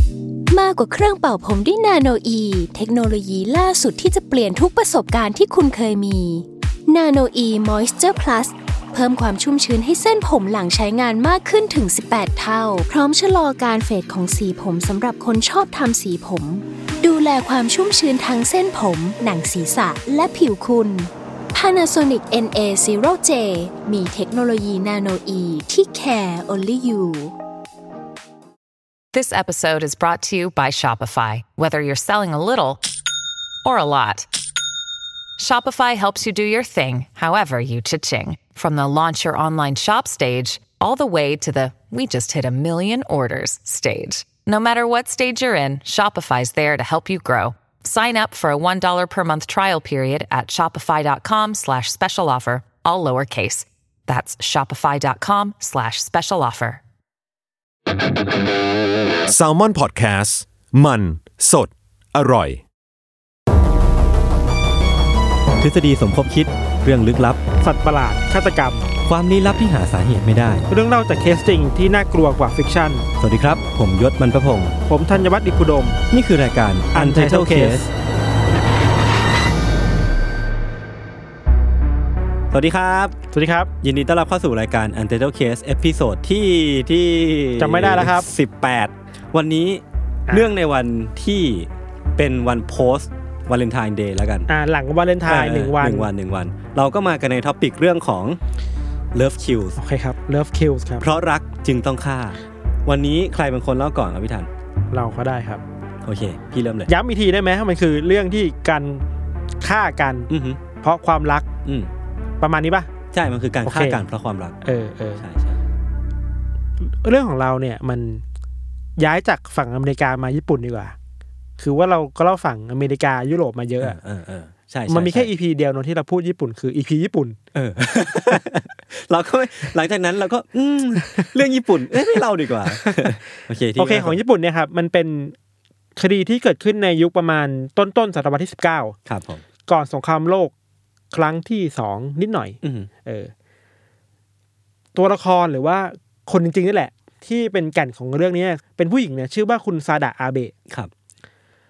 มากกว่าเครื่องเป่าผมด้วยนาโนอีเทคโนโลยีล่าสุดที่จะเปลี่ยนทุกประสบการณ์ที่คุณเคยมีนาโนอีมอยส์เจอร์พลัสเพิ่มความชุ่มชื้นให้เส้นผมหลังใช้งานมากขึ้นถึง 18 เท่า พร้อมชะลอการเฟดของสีผมสำหรับคนชอบทำสีผม ดูแลความชุ่มชื้นทั้งเส้นผม หนังศีรษะและผิวคุณ Panasonic NA0J มีเทคโนโลยีนาโนอีที่ care only you This episode is brought to you by Shopify. Whether you're selling a little or a lot, Shopify helps you do your thing, however you cha-ching. From the launch your online shop stage, all the way to the we just hit a million orders stage. No matter what stage you're in, Shopify's there to help you grow. Sign up for a $1 per month trial period at shopify.com slash special offer, all lowercase. That's shopify.com slash special offer. แซลมอนพอดแคสต์มันสดอร่อย ทฤษฎีสมคบคิดเรื่องลึกลับ สัตว์ประหลาด ฆาตกรรม ความลี้ลับที่หาสาเหตุไม่ได้ เรื่องเล่าจากเคสจริงที่น่ากลัวกว่าฟิกชั่น สวัสดีครับ ผมยศมันประพงศ์ ผมธัญวัฒน์อิพุดม นี่คือรายการ Untitled Case สวัสดีครับ สวัสดีครับ ยินดีต้อนรับเข้าสู่รายการ Untitled Case เอพิโซดที่ที่ จำไม่ได้แล้วครับ 18 วันนี้เรื่องในวันที่เป็นวันโพสต์วาเลนไทน์เดย์แล้วกัน อ่าหลังวาเลนไทน์ เออ หนึ่งวัน หนึ่งวันหนึ่งวัน เราก็มากันในท็อปิกเรื่องของ Love Kills โอเคครับ Love Kills ครับ เพราะรักจึงต้องฆ่า วันนี้ใครเป็นคนเล่าก่อนครับพี่ทัน เราก็ได้ครับ โอเค พี่เริ่มเลย ย้ำอีกทีได้ไหมมันคือเรื่องที่การฆ่ากัน อือหือ เพราะความรัก อืม ประมาณนี้ป่ะ ใช่ มันคือการฆ่า โอเค กันเพราะความรัก เออเออ ใช่ใช่ เรื่องของเราเนี่ยมันย้ายจากฝั่งอเมริกามาญี่ปุ่นดีกว่า คือว่าเราก็เล่าฝั่งอเมริกายุโรปมาเยอะอะ เออเออใช่ใช่ มันมีแค่ ใช่ EP เดียวเนอะที่เราพูดญี่ปุ่นคือ EP ญี่ปุ่น เอ อ เราก็ไม่หลังจากนั้นเราก็ อืมเรื่องญี่ปุ่น เอ้ยไม่เล่าดีกว่า โอเคที่ โอเคของญี่ปุ่นเนี่ยครับมันเป็นคดีที่เกิดขึ้นในยุคประมาณต้นต้นๆศตวรรษที่สิบเก้า ครับผม ก่อนสงครามโลกครั้งที่สองนิดหน่อย อืม เออ ตัวละครหรือว่าคนจริงๆนี่แหละ ที่เป็นแก่นของเรื่องเนี้ยเป็นผู้หญิงเนี่ยชื่อว่าคุณซาดะอาเบะ ครับ